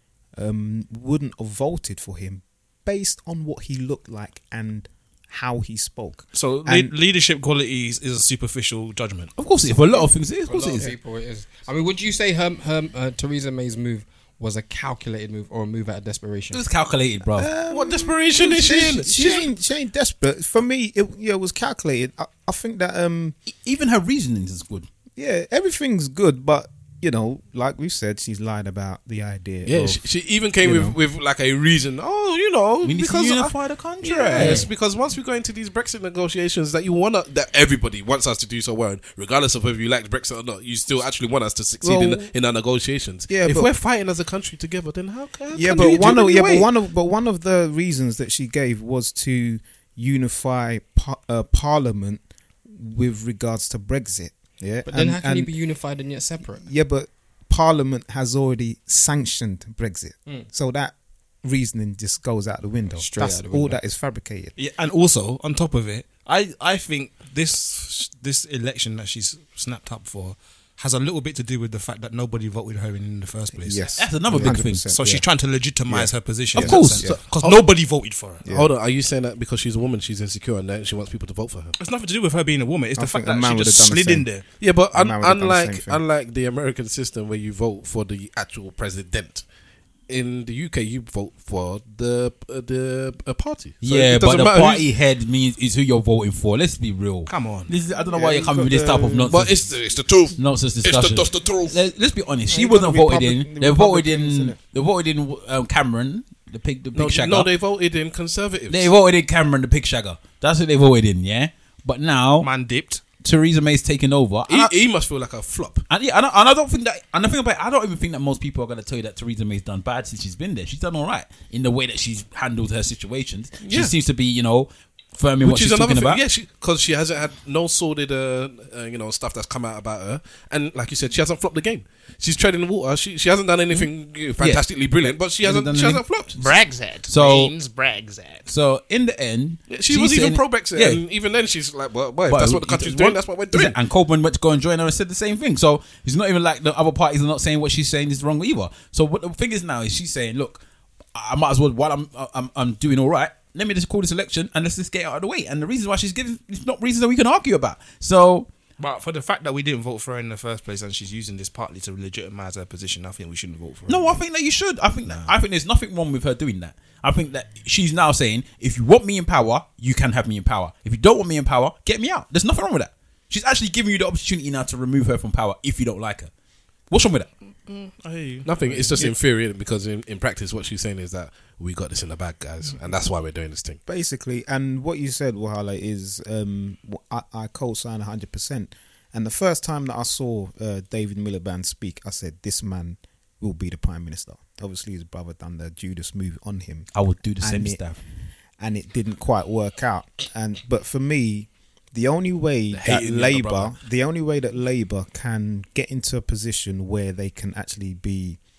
um, wouldn't have voted for him based on what he looked like and how he spoke. So le- And- leadership qualities is a superficial judgment. Of course, it is. for a lot of things, it is. Of For a course, lot it of is. people, it is. I mean, would you say her, her uh, Theresa May's move was a calculated move or a move out of desperation? It was calculated, bro. What desperation is she in? She ain't, she ain't desperate. For me, it, yeah, it was calculated. I, I think that um, E- Even her reasoning is good. yeah, everything's good, but you know, like we said, she's lied about the idea. Yeah, of- she, she even came with, with like a reason. Oh, you know, We need to because unify I- the country. Yes, because once we go into these Brexit negotiations, that you wanna that everybody wants us to do so well, regardless of whether you like Brexit or not, you still actually want us to succeed in, Well- the, in our negotiations. Yeah, if but- we're fighting as a country together, then how? how yeah, can we but do one of it yeah, anyway? but one of but one of the reasons that she gave was to unify par- uh, Parliament with regards to Brexit. Yeah, but then and- how can and- you be unified and yet separate? Yeah, but Parliament has already sanctioned Brexit, so that reasoning just goes out the window. Hmm. Straight That's out the all window. that is fabricated. Yeah, and also on top of it, I I think this this election that she's snapped up for has a little bit to do with the fact that nobody voted her in in the first place. Yes, That's another big thing. 100%, So yeah. she's trying to legitimize her position. Of course. because nobody voted for her. Hold on, are you saying that because she's a woman, she's insecure, and that she wants people to vote for her? It's nothing to do with her being a woman. It's I the think fact a that man she would've just done the slid same. in there. Yeah, but And un- now we've done the same unlike thing. unlike the American system where you vote for the actual president, in the UK you vote for the uh, the uh, party. So yeah, it but doesn't the matter who- party head means is who you're voting for. Let's be real. Come on. This is, I don't know why you're coming with this type of nonsense. But it's the, it's the truth. nonsense the- discussion. that's the truth. Let, us be honest. She you wasn't got the voted in. Republic- They the voted Republicans, in. innit? They voted in um, Cameron, the pig, the big No, shagger. no, they, they voted in conservatives. voted in Cameron, the pig shagger. That's what they voted in. Yeah, but now Man dipped. Theresa May's taken over. And he, I- he must feel like a flop. And, yeah, and, I, and I don't think that, and the thing about it, I don't even think that most people are going to tell you that Theresa May's done bad since she's been there. She's done all right in the way that she's handled her situations. She Yeah. seems to be, you know, firm in what Which she's is another talking thing, about. yeah, because she, hasn't had no sordid, uh, uh, you know, stuff that's come out about her, and like you said, she hasn't flopped the game. She's treading the water. She, she hasn't done Hmm. anything uh, fantastically brilliant, but she hasn't done she hasn't anything- flopped. Brexit So- means Brexit. So in the end, Yeah, She she's was even saying- pro Brexit, Yeah. and even then she's like, "Well, well if But that's who- what the country's what- doing. That's what we're doing." Exactly. And Coleman went to go and join her and said the same thing. So it's not even like the other parties are not saying what she's saying is wrong either. So what the thing is now is she's saying, look, I might as well while I'm I'm, I'm doing all right. Let me just call this election and let's just get it out of the way. And the reasons why she's giving it's not reasons that we can argue about. So But for the fact that we didn't vote for her in the first place, and she's using this partly to legitimize her position, I think we shouldn't vote for her. No, I think that you should. I think that I think there's nothing wrong with her doing that. I think that she's now saying, if you want me in power, you can have me in power. If you don't want me in power, get me out. There's nothing wrong with that. She's actually giving you the opportunity now to remove her from power if you don't like her. What's wrong with that? Nothing. It's just infuriating because in, in practice, what she's saying is that we got this in the bag, guys, and that's why we're doing this thing. basically. And what you said, Wahala, is um, wh- I, I co-sign 100%. And the first time that I saw uh, David Miliband speak, I said, this man will be the prime minister. Obviously, his brother done the Judas move on him. I would do the And same it- stuff. And it didn't quite work out. And But for me, the only way that hating the other Labour, brother. the only way that Labour can get into a position where they can actually be